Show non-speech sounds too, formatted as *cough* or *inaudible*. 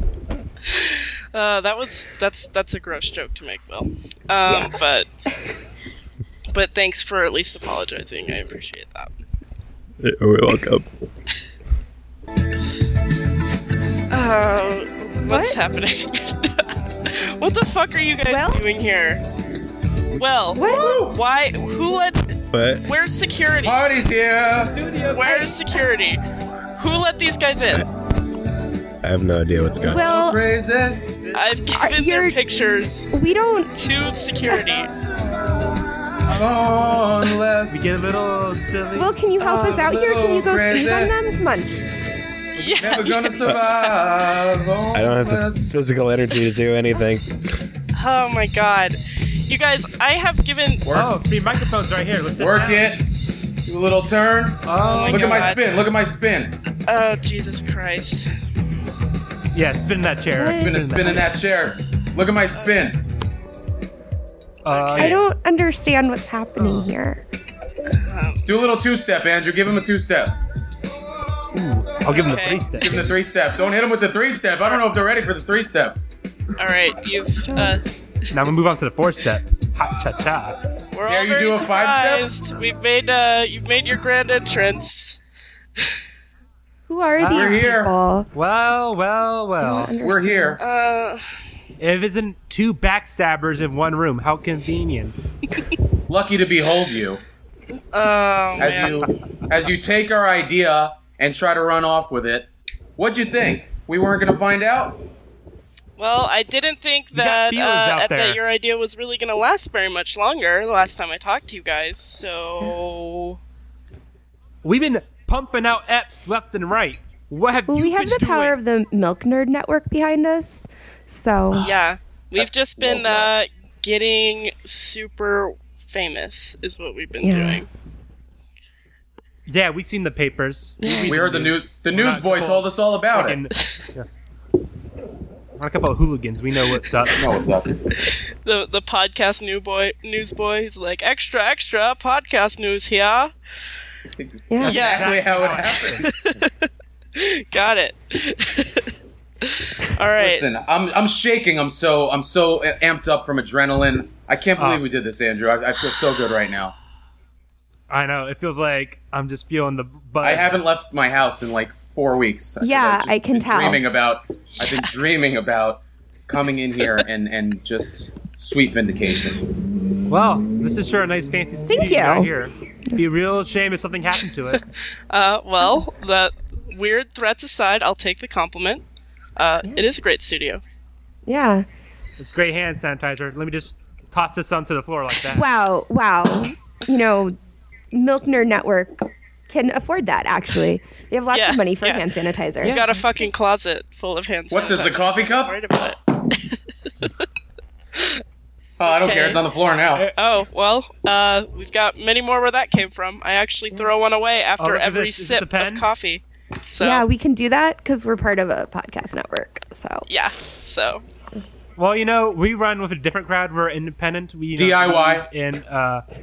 Uh, that was that's that's a gross joke to make, Will. Um, *laughs* But but thanks for at least apologizing. I appreciate that. You're welcome. Uh, what's What? happening? *laughs* what the fuck are you guys Well? doing here? Well, What? why? Who let? But Where's security? Party's here. Where is security? Who let these guys in? I have no idea what's going on. well, Raise it. I've given their you're- pictures we don't. to security. *laughs* Unless We get a little silly. Well, can you help Ah, us out here? Can you go sneeze on them? Come on. Yeah. never gonna survive. I don't have the unless- physical energy to do anything. *laughs* Oh my god. You guys, I have given. Work, oh, free microphones right here. Let's work it. Do a little turn. Oh, Uh, Look at my God. spin. Look at my spin. Oh, Jesus Christ. yeah, spin that chair. What? I'm gonna spin in that chair. Look at my spin. Uh, I don't understand what's Ah. happening here. Do a little two step, Andrew. Give him a two step. I'll give him Okay. the police Give him stick. the three step. Don't hit him with the three step. I don't know if they're ready for the three step. All right, you've. Uh, Now we move on to the four step. Hot cha cha. we're Dare all you very do a five-step? surprised. We've made. Uh, you've made your grand entrance. Who are these We're here. people? Well, well, well. We're here. Uh, It isn't two backstabbers in one room. How convenient. Lucky to behold you oh man. as you as you take our idea and try to run off with it. What'd you think? We weren't gonna find out. Well, I didn't think got that feelers out uh, there. that your idea was really going to last very much longer. The last time I talked to you guys, so We've been pumping out eps left and right. What have Well, you we have been the power doing? of the Milk Nerd Network behind us, so yeah, we've just been well uh, getting super famous, is what we've been Yeah. doing. Yeah, we've seen the papers. We heard the news. The We're not newsboy cool. told us all about it. Fucking- yeah. *laughs* We're a couple of hooligans. We know what's up. No, it's up. The the podcast new boy newsboy is like extra extra podcast news here. yeah. *laughs* Exactly how it happened. Got it. *laughs* All right. Listen, I'm I'm shaking. I'm so I'm so amped up from adrenaline. I can't Uh. believe we did this, Andrew. I, I feel so good right now. I know. It feels like I'm just feeling the buzz. I haven't left my house in like four weeks. Yeah, I've just I can been tell. Dreaming about, *laughs* I've been dreaming about coming in here and and just sweet vindication. Well, this is sure a nice fancy studio you. right here. Be a real *laughs* shame if something happened to it. Uh, well, the weird threats aside, I'll take the compliment. Uh, It is a great studio. yeah. It's great hand sanitizer. Let me just toss this onto the floor like that. Wow, wow. You know, Milk Nerd Network can afford that actually. They have lots Yeah, of money for yeah. hand sanitizer. Got a fucking closet full of hand sanitizer. What's this, a coffee so I'm cup? Worried about it. Oh, I don't care. Okay. It's on the floor now. Oh well, uh, we've got many more where that came from. I actually throw one away Oh, after look at every this. Is this sip the of pen? coffee. So Yeah, yeah, we can do that because we're part of a podcast network. So so Well, you know, we run with a different crowd. We're independent. We you know, DIY. we in uh,